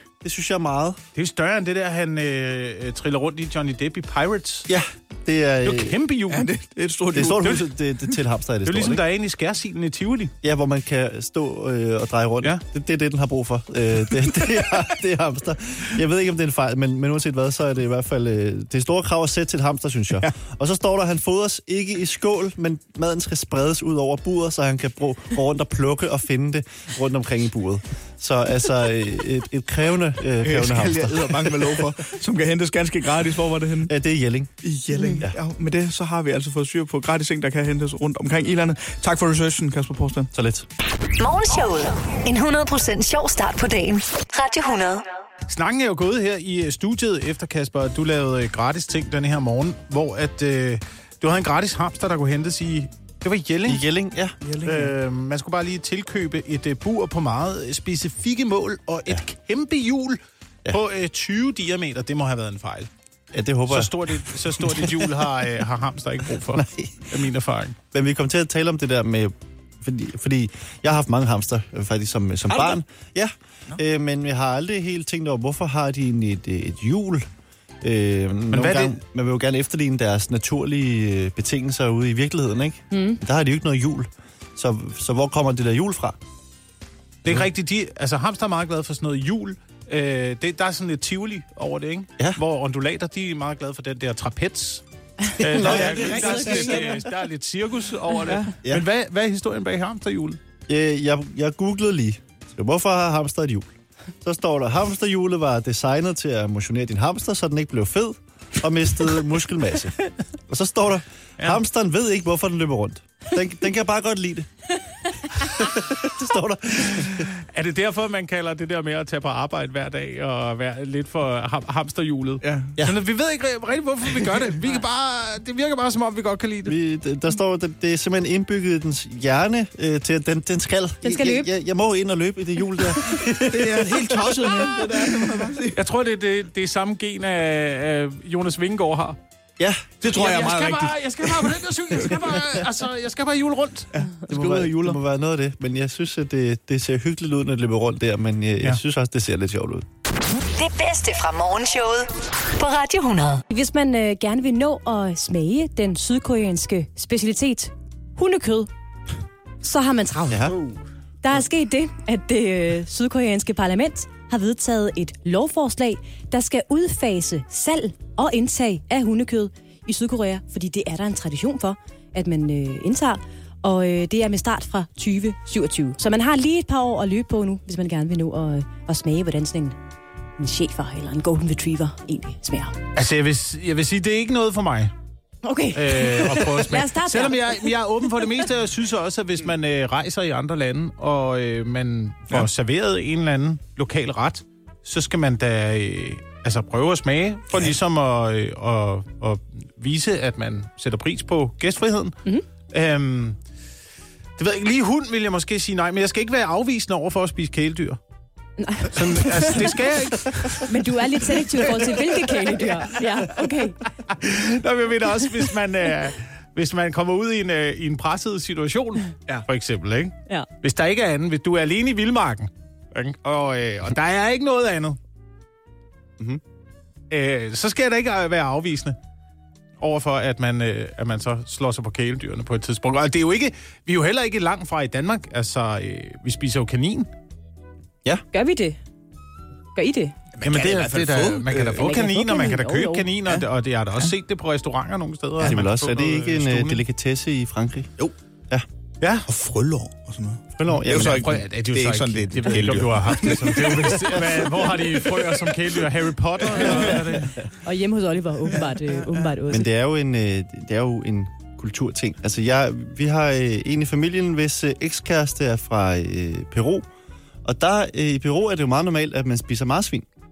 det synes jeg er meget. Det er større end det der, han øh, øh, triller rundt i Johnny Depp i Pirates. Ja, det er... Det er jo øh, kæmpe jul. Ja, det, det er et stort Det er hjul. stort hus, det, det, det til hamster er det, Det er jo stort, ligesom, ikke? der er en i skærsilen i Tivoli. Ja, hvor man kan stå øh, og dreje rundt. Ja. Ja. Det, det er det, den har brug for. Øh, det, det, er, det er hamster. Jeg ved ikke, om det er en fejl, men, men uanset hvad, så er det i hvert fald... Øh, det er store krav at sætte til et hamster, synes jeg. Ja. Og så står der, at han fodres ikke i skål, men maden skal spredes ud over buret, så han kan bro, gå rundt og plukke og finde det rundt omkring i buret. Så altså øh, et, et krævende, øh, Jeg krævende skal hamster. jeg æder bange med lov for, som kan hentes ganske gratis. Hvor var det henne? Ja, det er Jelling. I Jelling. Ja. ja, med det så har vi altså fået styr på gratis ting, der kan hentes rundt omkring i landet. Tak for researchen, Kasper Porsdam. Så lidt. Morgenshowet. En 100% sjov start på dagen. Radio 100. Snakken er jo gået her i øh, studiet efter, Kasper, at du lavede øh, gratis ting den her morgen, hvor at, øh, du havde en gratis hamster, der kunne hentes i... Det var i Jelling. I Jelling, ja. Øh, man skulle bare lige tilkøbe et øh, bur på meget øh, specifikke mål og et kæmpe hjul ja. på øh, 20 diameter. Det må have været en fejl. Ja, det håber Så jeg. stort et, så stort et hjul har, øh, har hamster ikke brug for, er min erfaring. Men vi kom til at tale om det der med... Fordi, fordi jeg har haft mange hamster, øh, faktisk, som, som barn. Ja, øh, men jeg har aldrig helt tænkt over, hvorfor har de egentlig et, øh, et hjul? Øh, men hvad er gange, man vil jo gerne efterligne deres naturlige øh, betingelser ude i virkeligheden, ikke? Mm. Der har de jo ikke noget hjul. Så, så hvor kommer det der hjul fra? Det er ikke rigtigt. De, altså, hamster er meget glad for sådan noget jul. Øh, det, der er sådan lidt tivoli over det, ikke? Ja. Hvor ondulater, de er meget glade for den der trapez. Øh, der, er, der, ja, er, det er der, er rigtigt. sådan lidt, øh, der er lidt cirkus over det. Ja. Men hvad, hvad er historien bag hamsterhjulet? Øh, jeg, jeg googlede lige, så hvorfor har hamster et hjul? Så står der, hamsterhjulet var designet til at motionere din hamster, så den ikke blev fed og mistede muskelmasse. Og så står der, hamsteren ved ikke, hvorfor den løber rundt. Den, den kan bare godt lide det. det står der. Er det derfor, man kalder det der med at tage på arbejde hver dag og være lidt for ham- hamsterhjulet? Ja. ja. Men vi ved ikke rigtig, hvorfor vi gør det. Vi kan bare, det virker bare, som om vi godt kan lide det. Vi, d- der står, det, det er simpelthen indbygget i dens hjerne øh, til, at den, den skal. Den skal jeg, løbe. Jeg, jeg, må ind og løbe i det hjul der. Det er helt tosset, det der, det må jeg bare sige. Jeg tror, det er det, det er samme gen, af, af Jonas Vingegaard har. Ja, Det tror jeg er jeg, meget skal rigtigt. bare, jeg skal bare på den der cykel. Jeg skal bare, altså, jeg skal bare jule rundt. Det Skal må, ud være, og juler. det må være noget af det, men jeg synes, at det, det ser hyggeligt ud, når det løber rundt der, men jeg, ja. Ja. jeg synes også, det ser lidt sjovt ud. Det bedste fra morgenshowet på Radio 100. Hvis man øh, gerne vil nå at smage den sydkoreanske specialitet, hundekød, så har man travlt. Ja. Altså, Der er sket det, at det øh, sydkoreanske parlament har vedtaget et lovforslag, der skal udfase salg og indtag af hundekød i Sydkorea, fordi det er der en tradition for, at man øh, indtager, og øh, det er med start fra 2027. Så man har lige et par år at løbe på nu, hvis man gerne vil nå at, øh, at smage, hvordan sådan en, en chefer eller en golden retriever egentlig smager. Altså, jeg vil, jeg vil sige, det er ikke noget for mig. Okay. øh, at prøve at smage. Lad os starte Selvom der. jeg, jeg er åben for det meste, og jeg synes også, at hvis man øh, rejser i andre lande, og øh, man får ja. serveret en eller anden lokal ret, så skal man da øh, altså prøve at smage, for ja. ligesom at, øh, at, at vise, at man sætter pris på gæstfriheden. Mm-hmm. Øhm, det ved jeg ikke. Lige hund vil jeg måske sige nej, men jeg skal ikke være afvisende over for at spise kæledyr. Sådan, altså, det skal jeg ikke. Men du er lidt selektiv i forhold til, hvilke kæledyr. Ja, okay. Nå, men jeg mener også, hvis man, øh, hvis man kommer ud i en, øh, i en presset situation, ja. for eksempel, ikke? Ja. Hvis der ikke er andet, hvis du er alene i vildmarken, ikke? og, øh, og der er ikke noget andet, mm-hmm. øh, så skal jeg da ikke øh, være afvisende overfor, at man, øh, at man så slår sig på kæledyrene på et tidspunkt. Og det er jo ikke, vi er jo heller ikke langt fra i Danmark. Altså, øh, vi spiser jo kanin. Gør vi det? Gør I det? Man Jamen, kan det, i er, hvert fald det er få, da, man kan da øh, få man kan få kaniner, man kan da kaniner, købe jo, jo. kaniner, og det- og det- jeg har da også set det på restauranter nogle steder. Ja, at det er vel man kan også, få er det noget ikke en øh, stående. delikatesse i Frankrig? Jo. Ja. Ja. Og frølår og sådan noget. Hvornår? Det er jo så ikke, Prøv, at- er det, jo det er så ikke sådan, det, det, det, det, du har haft det. Som, det er jo vist, hvad, hvor har de frøer som kæledyr? Harry Potter? Eller hvad er det? Og hjemme hos Oliver åbenbart, øh, åbenbart også. Men det er jo en, øh, det er jo en kulturting. Altså, jeg, vi har øh, en i familien, hvis øh, ekskæreste er fra øh, Peru. Og der øh, i Peru er det jo meget normalt, at man spiser marsvin.